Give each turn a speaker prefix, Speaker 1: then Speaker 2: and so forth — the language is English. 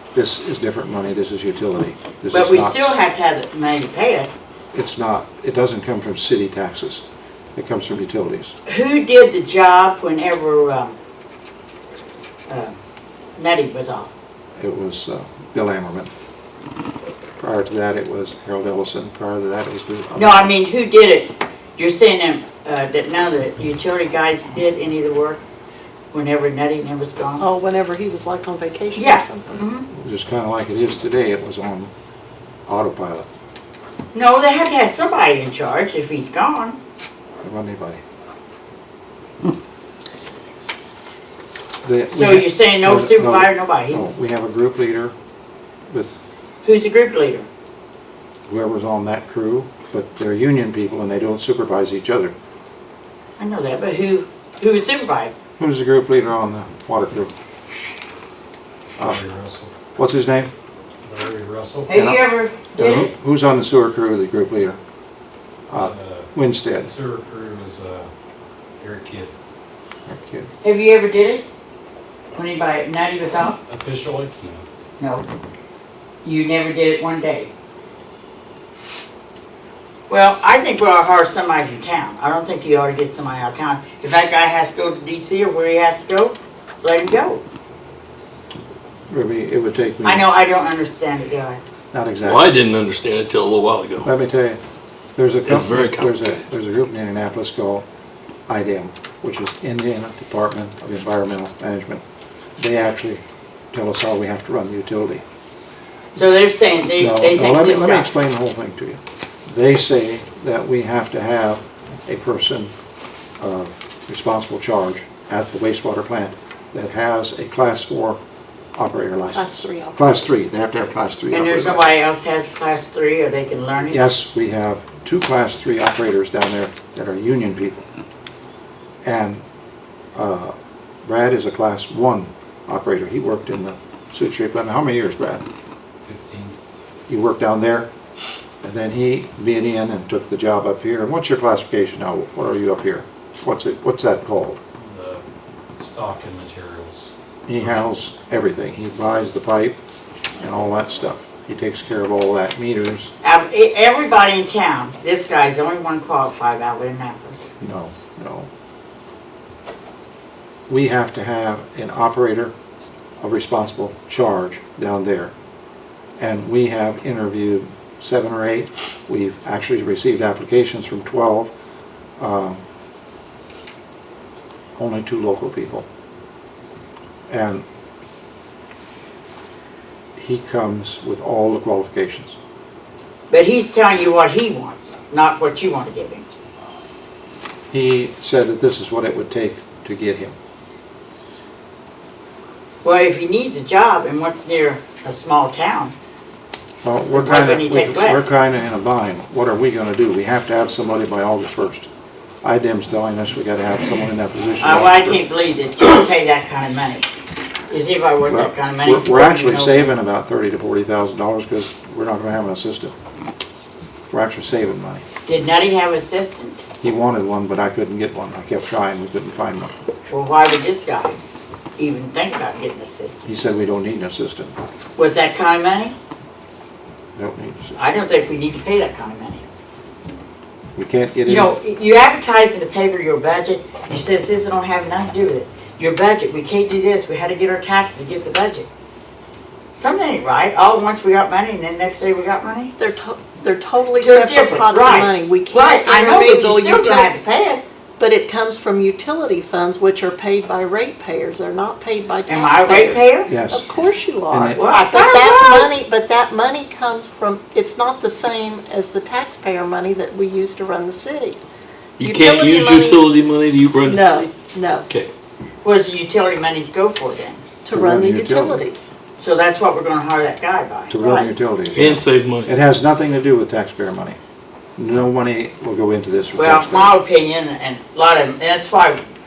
Speaker 1: This is different money. This is utility. This
Speaker 2: But
Speaker 1: is
Speaker 2: we
Speaker 1: not-
Speaker 2: still have to have the money to pay it.
Speaker 1: It's not, it doesn't come from city taxes. It comes from utilities.
Speaker 2: Who did the job whenever, um, uh, Nutty was off?
Speaker 1: It was uh, Bill Ammerman. Prior to that, it was Harold Ellison. Prior to that, it was Bill.
Speaker 2: No, I mean, who did it? You're saying that, uh, that none of the utility guys did any of the work whenever Nutty and them was gone? Mm-hmm.
Speaker 3: Oh, whenever he was like on vacation
Speaker 2: Yeah.
Speaker 3: or something.
Speaker 1: Just kind of like it is today. It was on autopilot.
Speaker 2: No, they had to have somebody in charge if he's gone.
Speaker 1: It wasn't anybody. The-
Speaker 2: Hmm. So
Speaker 1: we-
Speaker 2: you're saying no supervisor, nobody?
Speaker 1: No, we have a group leader with
Speaker 2: Who's the group leader?
Speaker 1: whoever's on that crew, but they're union people and they don't supervise each other.
Speaker 2: I know that, but who, who was supervised?
Speaker 1: Who's the group leader on the water crew? Uh,
Speaker 4: Larry Russell.
Speaker 1: What's his name? Uh,
Speaker 4: Larry Russell.
Speaker 2: Have you ever did
Speaker 1: Who-
Speaker 2: it?
Speaker 1: Who's on the sewer crew, the group leader?
Speaker 4: Uh,
Speaker 1: Uh, Winstead.
Speaker 4: And sewer crew is uh, Eric Kidd.
Speaker 1: That kid.
Speaker 2: Have you ever did it? When anybody, Nutty was off?
Speaker 4: Officially, no.
Speaker 2: No. You never did it one day? Well, I think we ought to hire somebody from town. I don't think you ought to get somebody out of town. If that guy has to go to DC or where he has to go, let him go.
Speaker 1: Ruby, it would take me.
Speaker 2: I know, I don't understand it, do I?
Speaker 1: Not
Speaker 5: Well, I
Speaker 1: exactly.
Speaker 5: didn't understand it till a little while
Speaker 3: Uh,
Speaker 5: ago.
Speaker 1: Let me tell you, there's a
Speaker 5: It's very
Speaker 1: company, there's a,
Speaker 5: complicated.
Speaker 1: there's a group in Indianapolis called IDEM, which is Indiana Department of Environmental Management. They actually tell us how we have to run the utility.
Speaker 2: So they're saying they,
Speaker 1: No,
Speaker 2: they
Speaker 1: no,
Speaker 2: think
Speaker 1: let me-
Speaker 2: this
Speaker 1: Let me
Speaker 2: guy.
Speaker 1: explain the whole thing to you. They say that we have to have a person of responsible charge at the wastewater plant that has a class four operator license.
Speaker 3: Class three operator.
Speaker 1: Class three, they have to have class three.
Speaker 2: And there's
Speaker 1: operator license.
Speaker 2: nobody else has class three or they can learn it?
Speaker 1: Yes, we have two class three operators down there that are union people. And uh, Brad is a class one operator. He worked in the Sioux Chief. plant. How many years, Brad?
Speaker 4: 15.
Speaker 1: you worked down there, and then he bid in and took the job up here. And what's your classification now? What are you up here? What's it, what's that called?
Speaker 4: The stock and materials.
Speaker 1: He handles everything. He buys the pipe and all that stuff. He takes care of all that meters.
Speaker 2: Out of e- everybody in town, this guy's the only one qualified out of Annapolis.
Speaker 1: No, no. We have to have an operator of responsible charge down there. And we have interviewed seven or eight. We've actually received applications from 12. um, Only two local people. And he comes with all the qualifications.
Speaker 2: But he's telling you what he wants, not what you want to give him.
Speaker 1: He said that this is what it would take to get him.
Speaker 2: Well, if he needs a job and wants near a small town, uh,
Speaker 1: Well, we're
Speaker 2: Why
Speaker 1: kind
Speaker 2: couldn't he
Speaker 1: of,
Speaker 2: take
Speaker 1: we're
Speaker 2: less?
Speaker 1: kind of in a bind. What are we going to do? We have to have somebody by August 1st. IDEM's telling us we got to have someone in that position.
Speaker 2: I,
Speaker 1: by
Speaker 2: Uh, well, I
Speaker 1: August 1st.
Speaker 2: can't believe that you pay that kind of money. Is anybody worth that kind of money?
Speaker 1: We're- We're actually
Speaker 2: No.
Speaker 1: saving about thirty to $40,000 because we're not going to have an assistant. We're actually saving money.
Speaker 2: Did Nutty have assistant?
Speaker 1: He wanted one, but I couldn't get one. I kept trying, we couldn't find one.
Speaker 2: Well, why would this guy even think about getting assistant?
Speaker 1: He said we don't need an assistant.
Speaker 2: With that kind of money?
Speaker 1: We don't need an assistant.
Speaker 2: I don't think we need to pay that kind of money.
Speaker 1: We can't get
Speaker 2: You know,
Speaker 1: in.
Speaker 2: you advertise in the paper your budget, you says this don't have nothing to do with it. Your budget, we can't do this, we had to get our taxes to get the budget. Something ain't right, all at once we got money and then next day we got money.
Speaker 3: They're to, they're totally
Speaker 2: They're
Speaker 3: separate
Speaker 2: different,
Speaker 3: pots of
Speaker 2: right.
Speaker 3: money. We
Speaker 2: Right,
Speaker 3: can't
Speaker 2: I know, but
Speaker 3: intermingle
Speaker 2: you still gonna have
Speaker 3: utility.
Speaker 2: to pay it.
Speaker 3: But it comes from utility funds, which are paid by ratepayers. They're not paid by
Speaker 2: Am I a
Speaker 3: taxpayers.
Speaker 2: ratepayer?
Speaker 3: Of
Speaker 1: Yes.
Speaker 3: course you
Speaker 1: And
Speaker 3: are.
Speaker 1: it-
Speaker 2: Well, I
Speaker 3: But
Speaker 2: thought
Speaker 3: that
Speaker 2: I was.
Speaker 3: money, but that money comes from, it's not the same as the taxpayer money that we use to run the city.
Speaker 5: You can't
Speaker 3: Utility
Speaker 5: use
Speaker 3: money-
Speaker 5: utility money to run the
Speaker 3: No,
Speaker 5: city?
Speaker 3: no,
Speaker 5: Okay,
Speaker 2: Where's the utility monies go for then?
Speaker 3: to run the utilities.
Speaker 2: So that's what we're gonna hire that guy by.
Speaker 1: To run
Speaker 3: Right.
Speaker 1: utilities.
Speaker 5: and save
Speaker 1: It
Speaker 5: money.
Speaker 1: has nothing to do with taxpayer money. No money will go into this for
Speaker 2: Well,
Speaker 1: taxpayer.
Speaker 2: my opinion, and a lot of, and that's why